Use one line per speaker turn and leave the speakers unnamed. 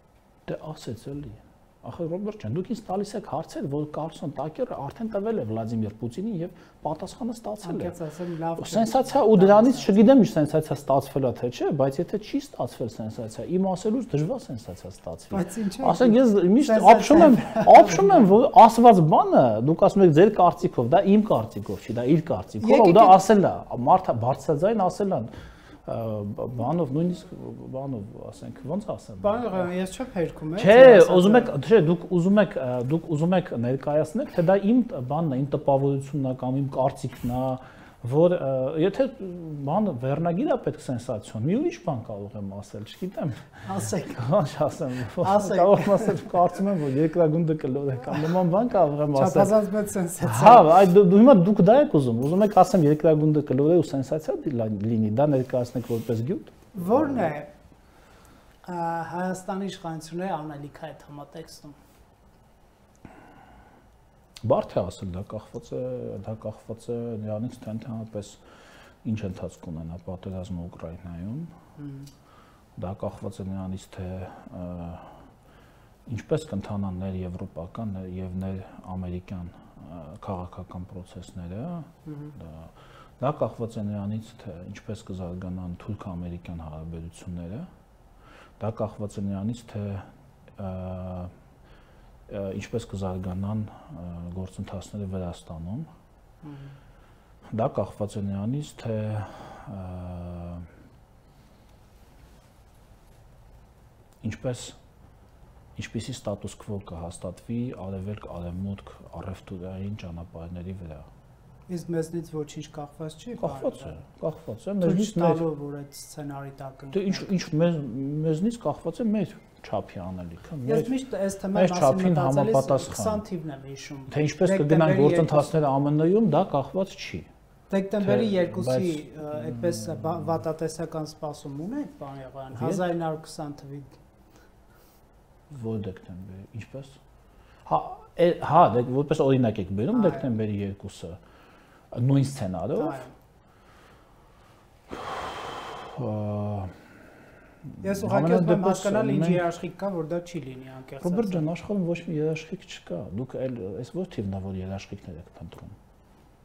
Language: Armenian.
Դե ասեց էլի։ Ախր Ռոբերտ ջան, դուք ինձ տալիս եք հարցեր, որ Կարլսոն Տակերը արդեն տվել է Վլադիմիր Պուտինին եւ պատասխանը ստացել է։ Սենսացիա ու դրանից չգիտեմ ինչ սենսացիա ստացվել է թե չէ, բայց եթե չի ստացվել սենսացիա, իմ ասելուց դժվար սենսացիա ստացվի։
Բայց ինչ է։
Ասենք ես միշտ ապշում եմ, ապշում եմ, որ ասված բանը, դուք ասում եք ձեր կարծիքով, դա իմ կարծիքով չի, դա իր կարծիքով, ու դա ասել է, մարդը բարձրաձայն ասել է բանով նույնիսկ բանով ասենք ոնց ասեմ
բանը ես չեմ հերքում
է չէ ուզում եք չէ դուք ուզում եք դուք ուզում եք ներկայացնել թե դա իմ բանն է իմ տպավորությունն է կամ իմ կարծիքն է որ եթե բան վերնագիր է պետք սենսացիոն, մի ուրիշ բան կարող եմ ասել, չգիտեմ։
Ասեք։
Ոնց ասեմ։ Կարող եմ ասել, կարծում եմ, որ երկրագունդը կլոր է կամ նման բան կարող եմ ասել։
Չափազանց մեծ սենսացիա։
Հա, այդ դու հիմա դուք դա եք ուզում։ Ուզում եք ասեմ երկրագունդը կլոր է ու սենսացիա լինի, դա ներկայացնեք որպես գյուտ։
Որն է Հայաստանի իշխանությունների անելիքը այդ համատեքստում։
Բարդ է ասել, դա կախված է, դա կախված է նրանից, թե ընդհանրապես ինչ ընթացք ունենա պատերազմը Ուկրաինայում։ Դա կախված է նրանից, թե ինչպես կընթանան ներ եվրոպական եւ ներ ամերիկյան քաղաքական process-ները, դա դա կախված է նրանից, թե ինչպես կզարգանան թուրք-ամերիկյան հարաբերությունները։ Դա կախված է նրանից, թե ինչպես կզարգանան գործընթացները Վրաստանում։ Դա կախված է նրանից, թե ինչպես ինչպիսի ստատուս քվո կհաստատվի արևելք արևմուտք առևտուրային ճանապարհների վրա։
Իսկ մեզնից ոչինչ կախված չի։
Կախված է, կախված է։
Մեզնից մեր որ այդ սցենարի տակ
ընկնի։ Դե ինչ ինչ մեզնից կախված է մեր չափի անելիքը։
Ես միշտ այս թեման
մասին մտածելիս
20 թիվն եմ հիշում։
Թե ինչպես կգնան գործընթացները ԱՄՆ-ում, դա կախված չի։
Դեկտեմբերի 2-ի այդպես վատատեսական սպասում ունեք, պարոն Եղայան, 1920 թվի։
Որ դեկտեմբերի, ինչպես։ Հա, հա, դե որպես օրինակ եք բերում դեկտեմբերի 2-ը նույն սցենարով։
Այո Ես ուղղակի ուզում հասկանալ ինչ երաշխիք կա, որ դա չի լինի անկեղծ։
Ռոբերտ ջան, աշխարհում ոչ մի երաշխիք չկա։ Դուք այլ այս ոչ թիվնա որ երաշխիքներ եք փնտրում։